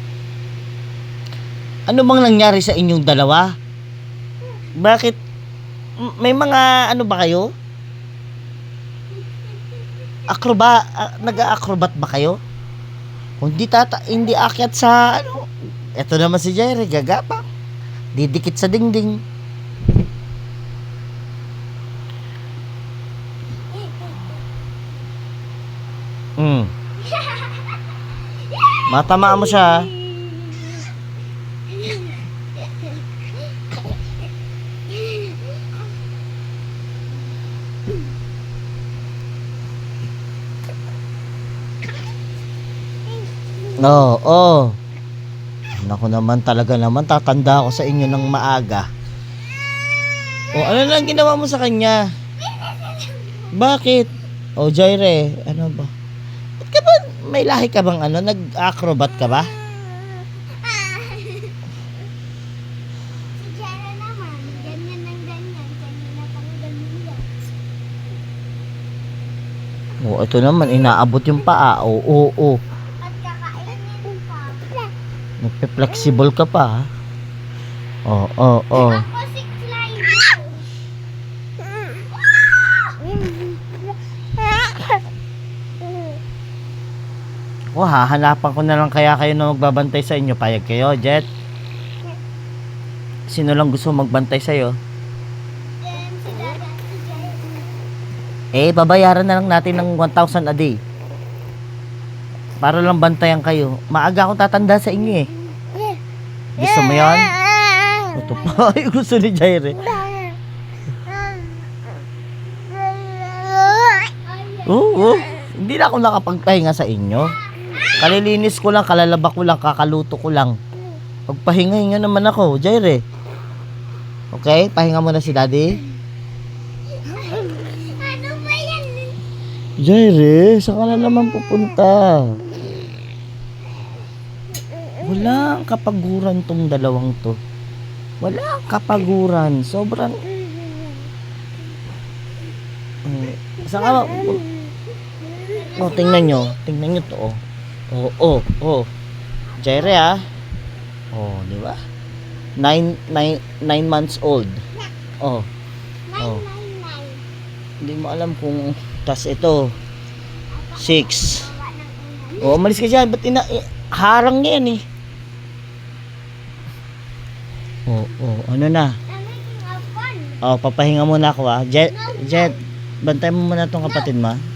Ano bang nangyari sa inyong dalawa? Bakit? May mga ano ba kayo? Akroba, ah, nag-acrobat ba kayo? Kung di tata, hindi akyat sa ano. Ito naman si Jerry, gagapang. Didikit sa dingding. Hmm. Matamaan mo siya. Oo, oh, Naku naman talaga naman, tatanda ako sa inyo ng maaga. O, ano lang ginawa mo sa kanya? Bakit? O, Jaire, ano ba? Ba't ka ba, may lahi ka bang ano? Nag-acrobat ka ba? Si Jana naman, ganyan ng ganyan, kanina pang ganyan yan. O, ito naman, inaabot yung paa. O, o, o. At kakainin pa. Nagpe-flexible ka pa, ha? O, o, o. Ako si Clyde. O, hahanapan ko na lang kaya kayo na magbabantay sa inyo. Payag kayo, Jet? Sino lang gusto magbantay sa'yo? Then si Dada, si Jana. Eh, babayaran na lang natin ng 1,000 a day. Para lang bantayan kayo. Maaga akong tatanda sa inyo eh. Gusto mo yan? Ito pa. Ay, gusto ni Jaire. Oo. Hindi na ako nakapagpahinga sa inyo. Kalilinis ko lang, kalalaba ko lang, kakaluto ko lang. Pagpahinga-hinga naman ako, Jaire. Okay? Pahinga muna si daddy. Ano ba yan? Jaire, saan ka na naman pupunta? Wala ang kapaguran tong dalawang to. Wala ang kapaguran. Sobrang... Hmm. Saan ka? Oh, tingnan nyo. Tingnan nyo to. Oh, oh, oh. oh. Jaire ah. Oh, di ba? Nine, nine, nine months old. Oh, Oh. Hindi mo alam kung... Tas ito, six. Gawa ng una. O, umalis ka dyan. Ba't ina... eh, harang niya yan eh. O, o, ano na? I'm making a fun. O, papahinga muna ako ah. Jet, Jet, bantay mo muna tong kapatid mo. ah.